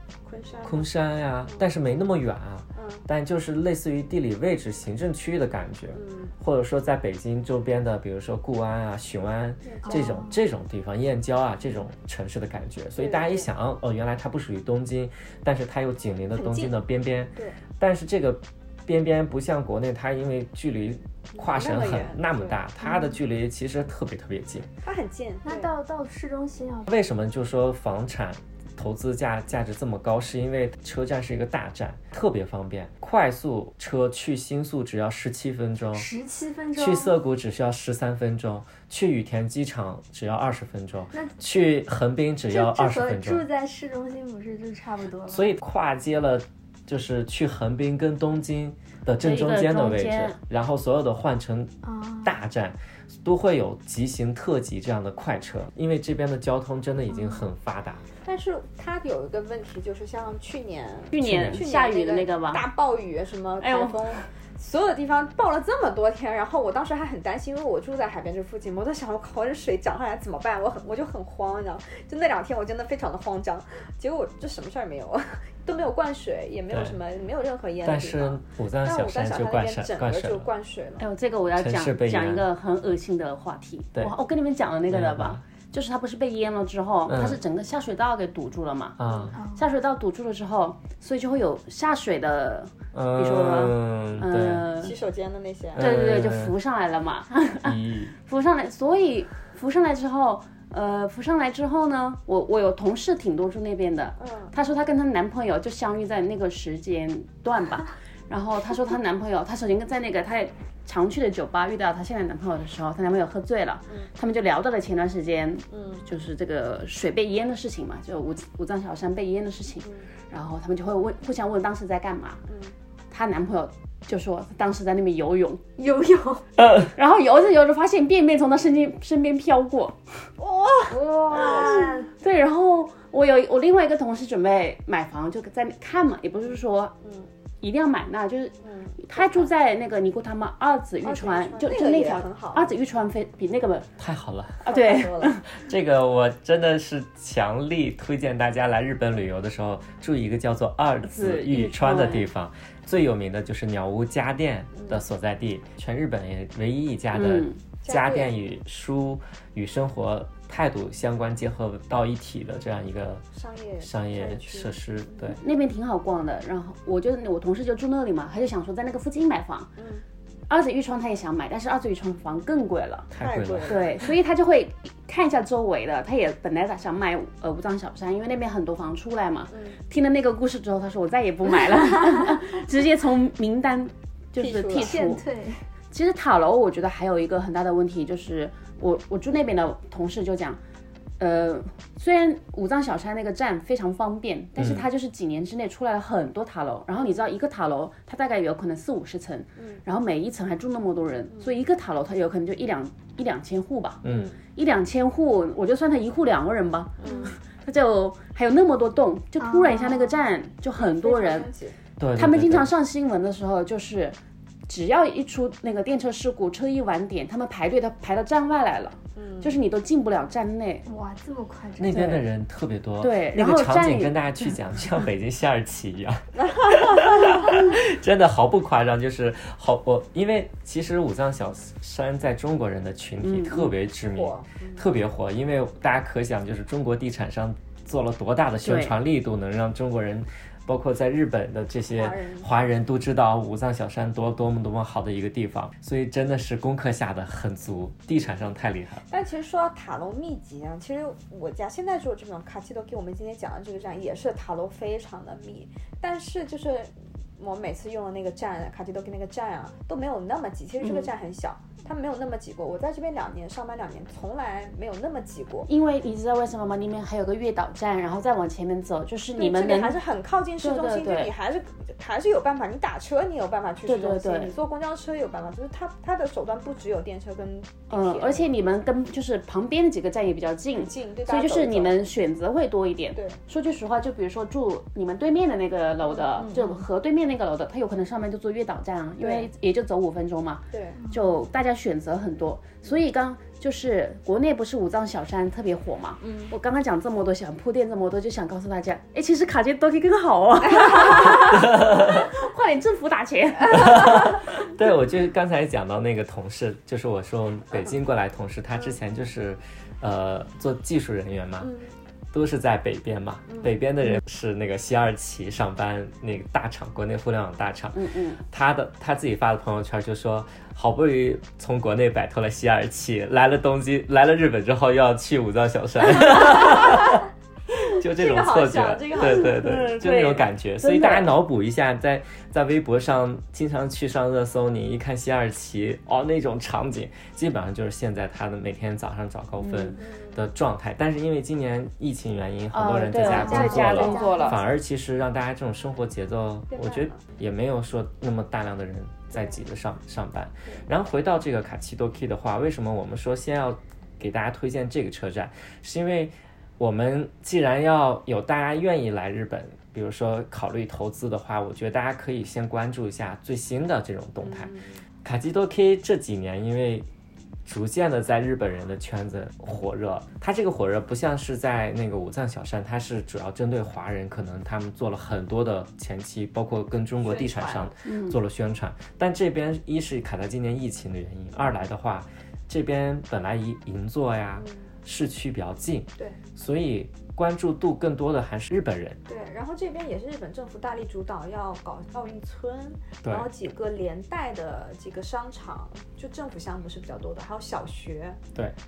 昆山，昆山呀、但是没那么远啊，嗯但就是类似于地理位置、行政区域的感觉，嗯，或者说在北京周边的，比如说固安啊、雄安这种这种地方、燕郊啊这种城市的感觉。所以大家一想，哦，原来它不属于东京，但是它又紧邻的很东京近的边边，对，但是这个边边不像国内，它因为距离跨省那么很远那么对大，它的距离其实特别特别近。它很近。那对到到市中心要为什么就说房产投资价价值这么高？是因为车站是一个大站，特别方便，快速车去新宿只要十七分钟，十七分钟，去涩谷只需要十三分钟，去羽田机场只要二十分钟那，去横滨只要这二这十所分以住钟，在市中心不是就差不多了？所以跨接了。就是去横滨跟东京的正中间的位这一个中置间，然后所有的换乘啊，大站，都会有急行、特急这样的快车，因为这边的交通真的已经很发达了。但是它有一个问题，就是像去年去年去年下雨的那个吧，大暴雨什么哎呦台风。所有地方暴了这么多天，然后我当时还很担心，因为我住在海边这附近嘛，我在想，我靠，这水涨上来怎么办？我很我就很慌，你知道吗，就那两天我真的非常的慌张，结果就什么事儿没有， 都没有灌水，也没有对什么，没有任何淹的但地是方。武藏但小我在山就小山那灌边水整灌个水就了。灌水了，哎呦，这个我要城讲市被淹讲一个很恶心的话题。对哇，我跟你们讲的那个了吧嗯？就是它不是被淹了之后，嗯它是整个下水道给堵住了嘛？啊，下水道堵住了之后，所以就会有下水的，嗯，说对，呃，洗手间的那些，嗯对对对，就浮上来了嘛，咦浮上来，所以浮上来之后，呃，浮上来之后呢，我我有同事挺多住那边的，嗯，她说她跟她男朋友就相遇在那个时间段 吧，然后她说她男朋友，她首先在那个她常去的酒吧遇到她现在男朋友的时候，她男朋友喝醉了，他们就聊到了前段时间，嗯，就是这个水被淹的事情嘛，就五五藏小山被淹的事情，嗯然后他们就会问互相问当时在干嘛，她男朋友就说当时在那边游泳，游 泳然后游着游着发现便便从她身边身边飘过，哇，对，然后我有我另外一个同事准备买房，就在看嘛，也不是说嗯一定要买那，就是他住在那个尼姑他们二子玉二川子玉，川就那个就那也条很好二子玉川非比那个太好了！啊对差不多了这个我真的是强力推荐大家来日本旅游的时候住一个叫做二子玉川的地方，最有名的就是鸟屋家电的所在地，全日本也唯一一家的嗯家电与书与生活态度相关结合到一体的这样一个商业商业区设施。对，那边挺好逛的，然后我就我同事就住那里嘛，他就想说在那个附近买房，嗯二子玉川他也想买，但是二子玉川房更贵了。太贵太贵了了。对，所以他就会看一下周围的。他也本来想买呃五藏小山，因为那边很多房出来嘛。听了那个故事之后，他说我再也不买了，直接从名单就是剔除了剔劝除。退，其实塔楼我觉得还有一个很大的问题，就是我我住那边的同事就讲，呃，虽然五藏小山那个站非常方便，但是它就是几年之内出来了很多塔楼，然后你知道一个塔楼它大概有可能四五十层，然后每一层还住那么多人，所以一个塔楼它有可能就一两一两千户吧，嗯，一两千户，我就算它一户两个人 嗯吧，它就还有那么多栋，就突然一下那个站就很多人，嗯非常拥挤对，他们经常是上新闻的时候，就是只要一出那个电车事故，车一晚点，他们排队都排到站外来了，嗯就是你都进不了站内。哇，这么夸张那！边的人特别多，对那然后个场站景也跟大 家去讲，就像北京下二旗一样， 真的毫不夸张，就是好我因为其实五藏小山在中国人的群体嗯特别知名，火嗯特别火，因为大家可想就是中国地产商做了多大的宣传力度，能让中国人。包括在日本的这些华人华人都知道五藏小山多多么多么好的一个地方，所以真的是功课下的很足，地产商太厉害了。但其实说到塔楼秘籍啊，其实我家现在住的这种卡奇多给我们今天讲的这个站也是塔楼非常的密，但是就是我每次用的那个站卡奇多给那个站啊都没有那么挤，其实这嗯个站很小，它没有那么挤过。我在这边两年上班两年，从来没有那么挤过。因为你知道为什么吗？那边还有个月岛站，然后再往前面走，就是对你们这里能还是很靠近市中对对心，对就你还是还是有办法，你打车你有办法去市中对心，对对你坐公交车有办法，就是它它的手段不只有电车跟地嗯，铁，而且你们跟就是旁边的几个站也比较近很，近，对，所以就是你们选择会多一点。对说句实话，就比如说住你们对面的那个楼的，就和对面那个楼的，它有可能上面就做月岛站啊，因为也就走五分钟嘛，对就大家选择很多。所以刚就是国内不是五藏小山特别火嘛，嗯，我刚刚讲这么多，想铺垫这么多，就想告诉大家，哎，其实卡街多可以更好 哦，快点政府打钱。 对，我就刚才讲到那个同事，就是我说北京过来同事，他之前就是，呃，做技术人员嘛，都是在北边嘛。北边的人是那个西二旗上班，那个大厂，国内互联网大厂。嗯 嗯，他的他自己发的朋友圈就说，好不容易从国内摆脱了西二旗，来了东京，来了日本之后又要去武藏小山。 就这种错觉，这个好笑这个好笑对对对，嗯就那种对感觉，所以真的大家脑补一下，在在微博上经常去上热搜，你一看西二旗哦那种场景，基本上就是现在他的每天早上早高峰的状态。但是因为今年疫情原因，很多哦人对在家我在工作家了，工作了，反而其实让大家这种生活节奏变，我慢觉得了也没有说那么大量的人在挤着上上班。然后回到这个卡奇多 Key 的话，为什么我们说先要给大家推荐这个车站？是因为我们既然要有大家愿意来日本，比如说考虑投资的话，我觉得大家可以先关注一下最新的这种动态。卡奇多 K 这几年因为逐渐的在日本人的圈子火热，它这个火热不像是在那个武藏小山，它是主要针对华人，可能他们做了很多的前期，包括跟中国地产商嗯嗯做了宣传。但这边一是卡在今年疫情的原因，二来的话，这边本来银银座呀、嗯市区比较近，对，所以关注度更多的还是日本人。对，然后这边也是日本政府大力主导要搞奥运村，对然后几个连带的几个商场，就政府项目是比较多的，还有小学，对，